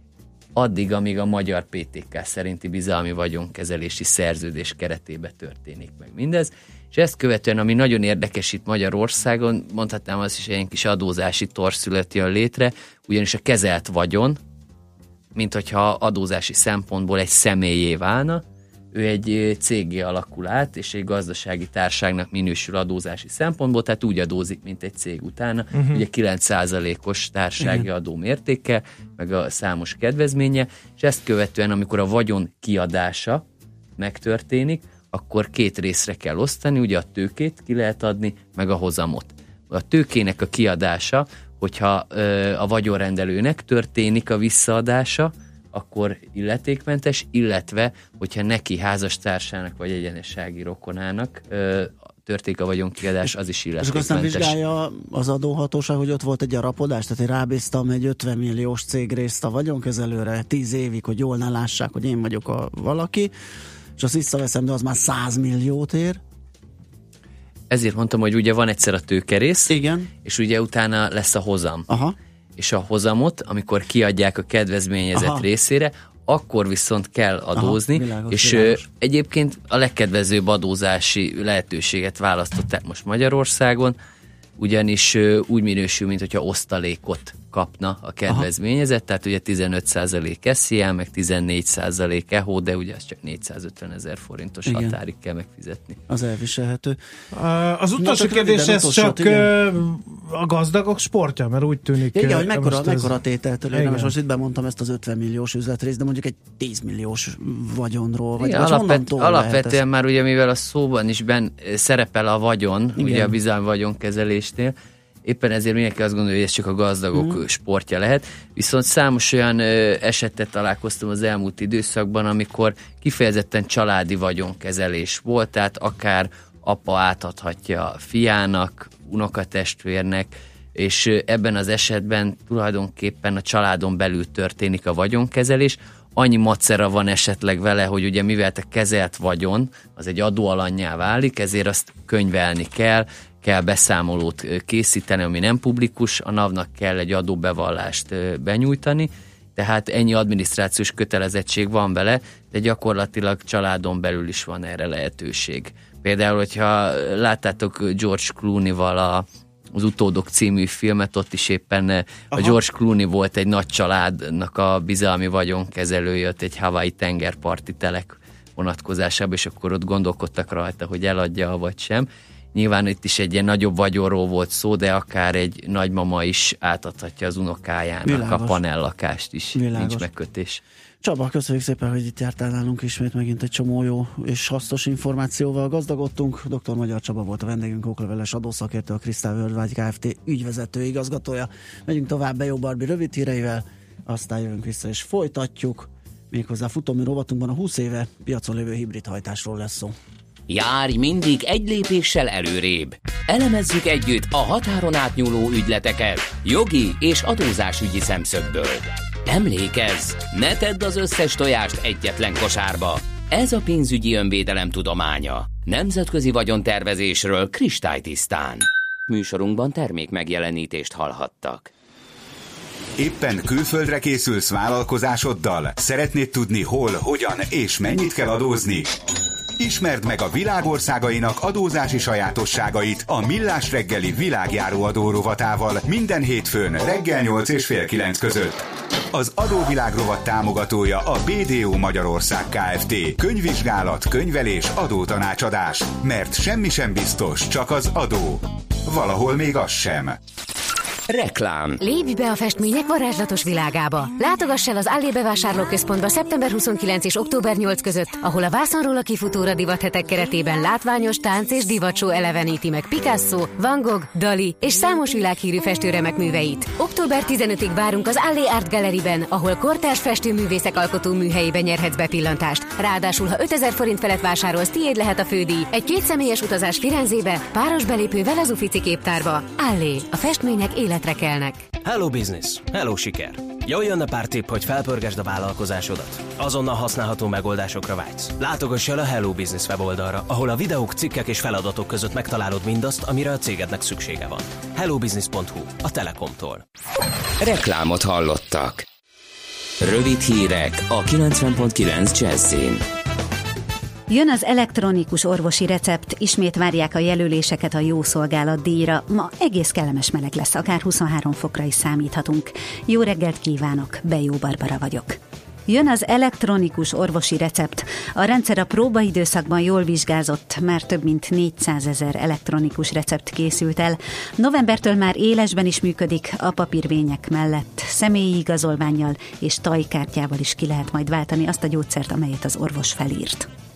addig, amíg a magyar PTK szerinti bizalmi vagyonkezelési szerződés keretébe történik meg mindez. És ezt követően, ami nagyon érdekes itt Magyarországon, mondhatnám azt is, egy kis adózási torszület jön létre, ugyanis a kezelt vagyon, mint hogyha adózási szempontból egy személyé válna, ő egy cégé alakul át, és egy gazdasági társágnak minősül adózási szempontból, tehát úgy adózik, mint egy cég utána. Uh-huh. Ugye 9%-os társági Igen. adó mértéke, meg a számos kedvezménye, és ezt követően, amikor a vagyon kiadása megtörténik, akkor két részre kell osztani, ugye a tőkét ki lehet adni, meg a hozamot. A tőkének a kiadása, hogyha ö, a vagyonrendelőnek történik a visszaadása, akkor illetékmentes, illetve, hogyha neki házastársának vagy egyenessági rokonának ö, történik a vagyonkiadás, az is illetékmentes. És azt nem vizsgálja az adóhatóság, hogy ott volt egy arapodás, tehát én rábíztam egy 50 milliós cégrészt a vagyonkezelőre 10 évig, hogy jól ne lássák, hogy én vagyok a valaki, és azt visszaveszem, de az már 100 milliót ér. Ezért mondtam, hogy ugye van egyszer a tőkerész, Igen. és ugye utána lesz a hozam. Aha és a hozamot, amikor kiadják a kedvezményezett Aha. részére, akkor viszont kell adózni, Aha, világos, és világos. egyébként a legkedvezőbb adózási lehetőséget választották most Magyarországon, ugyanis úgy minősül, mint hogyha osztalékot kapna a kedvezményezett, Aha. tehát ugye 15% SZIA, meg 14% EHO, de ugye ez csak 450 ezer forintos igen. határig kell megfizetni. Az elviselhető. Az utolsó Na, kérdés, ez csak igen. a gazdagok sportja, mert úgy tűnik. Igen, hogy mekkora, ez... mekkora tételtől érdemes. Most itt bemondtam ezt az 50 milliós üzletrészt, de mondjuk egy 10 milliós vagyonról, vagy, igen, vagy alapvet, Alapvetően már ugye, mivel a szóban is ben szerepel a vagyon, igen. ugye a bizalmi vagyonkezelésnél, éppen ezért mindenki azt gondolja, hogy ez csak a gazdagok mm. sportja lehet. Viszont számos olyan ö, esetet találkoztam az elmúlt időszakban, amikor kifejezetten családi vagyonkezelés volt, tehát akár apa átadhatja fiának, unokatestvérnek, és ebben az esetben tulajdonképpen a családon belül történik a vagyonkezelés, annyi macera van esetleg vele, hogy ugye mivel te kezelt vagyon, az egy adóalanyjá válik, ezért azt könyvelni kell, kell beszámolót készíteni, ami nem publikus, a NAV-nak kell egy adóbevallást benyújtani, tehát ennyi adminisztrációs kötelezettség van vele, de gyakorlatilag családon belül is van erre lehetőség. Például, hogyha láttátok George Clooney-val a, az Utódok című filmet, ott is éppen Aha. a George Clooney volt egy nagy családnak a bizalmi vagyonkezelője, ott egy Hawaii tengerparti telek vonatkozásában, és akkor ott gondolkodtak rajta, hogy eladja vagy sem. Nyilván itt is egy ilyen nagyobb vagyonról volt szó, de akár egy nagymama is átadhatja az unokájának Világos. a panellakást is. Világos. Nincs megkötés. Csaba, köszönjük szépen, hogy itt jártál nálunk ismét megint egy csomó jó és hasznos információval gazdagodtunk. Dr. Magyar Csaba volt a vendégünk, okleveles adószakértő, a Krisztál Worldwide Kft. ügyvezető igazgatója. Megyünk tovább be jó Barbie rövid híreivel, aztán jövünk vissza és folytatjuk. Méghozzá futómű rovatunkban a 20 éve piacon lévő hibrid hajtásról lesz szó. Járj mindig egy lépéssel előrébb. Elemezzük együtt a határon átnyúló ügyleteket jogi és adózásügyi szemszögből. Emlékezz, ne tedd az összes tojást egyetlen kosárba. Ez a pénzügyi önvédelem tudománya. Nemzetközi vagyontervezésről kristálytisztán. Műsorunkban termék megjelenítést hallhattak. Éppen külföldre készülsz vállalkozásoddal? Szeretnéd tudni hol, hogyan és mennyit kell adózni? Ismerd meg a világországainak adózási sajátosságait a Millás reggeli világjáró adórovatával minden hétfőn reggel 8 és fél 9 között. Az adóvilág rovat támogatója a BDO Magyarország Kft. Könyvvizsgálat, könyvelés, adótanácsadás. Mert semmi sem biztos, csak az adó. Valahol még az sem. Reklám. Lépj be a festmények varázslatos világába. Látogass el az Allé bevásárlóközpontba szeptember 29 és október 8 között, ahol a vászonról a kifutóra divathetek keretében látványos tánc és divatsó eleveníti meg Picasso, Van Gogh, Dali és számos világhírű festőremek műveit. Október 15-ig várunk az Allé Art Galleryben, ahol kortárs festőművészek alkotó műhelyében nyerhetsz bepillantást. Ráadásul, ha 5000 forint felett vásárolsz, tiéd lehet a fődíj. Egy kétszemélyes utazás Firenzébe, páros belépővel az Ufici képtárba. Allé, a festmények élet életre kelnek. Hello business, hello siker. Jól jönne pár tipp, hogy felpörgesd a vállalkozásodat. Azonnal használható megoldásokra vágysz. Látogass el a Hello Business weboldalra, ahol a videók, cikkek és feladatok között megtalálod mindazt, amire a cégednek szüksége van. hellobusiness.hu, a Telekomtól. Reklámot hallottak. Rövid hírek a 90.9 Jazzin. Jön az elektronikus orvosi recept, ismét várják a jelöléseket a jó szolgálat díjra. Ma egész kellemes meleg lesz, akár 23 fokra is számíthatunk. Jó reggelt kívánok, Bejó Barbara vagyok. Jön az elektronikus orvosi recept. A rendszer a próbaidőszakban jól vizsgázott, már több mint 400 ezer elektronikus recept készült el. Novembertől már élesben is működik, a papírvények mellett személyi igazolványjal és tajkártyával is ki lehet majd váltani azt a gyógyszert, amelyet az orvos felírt.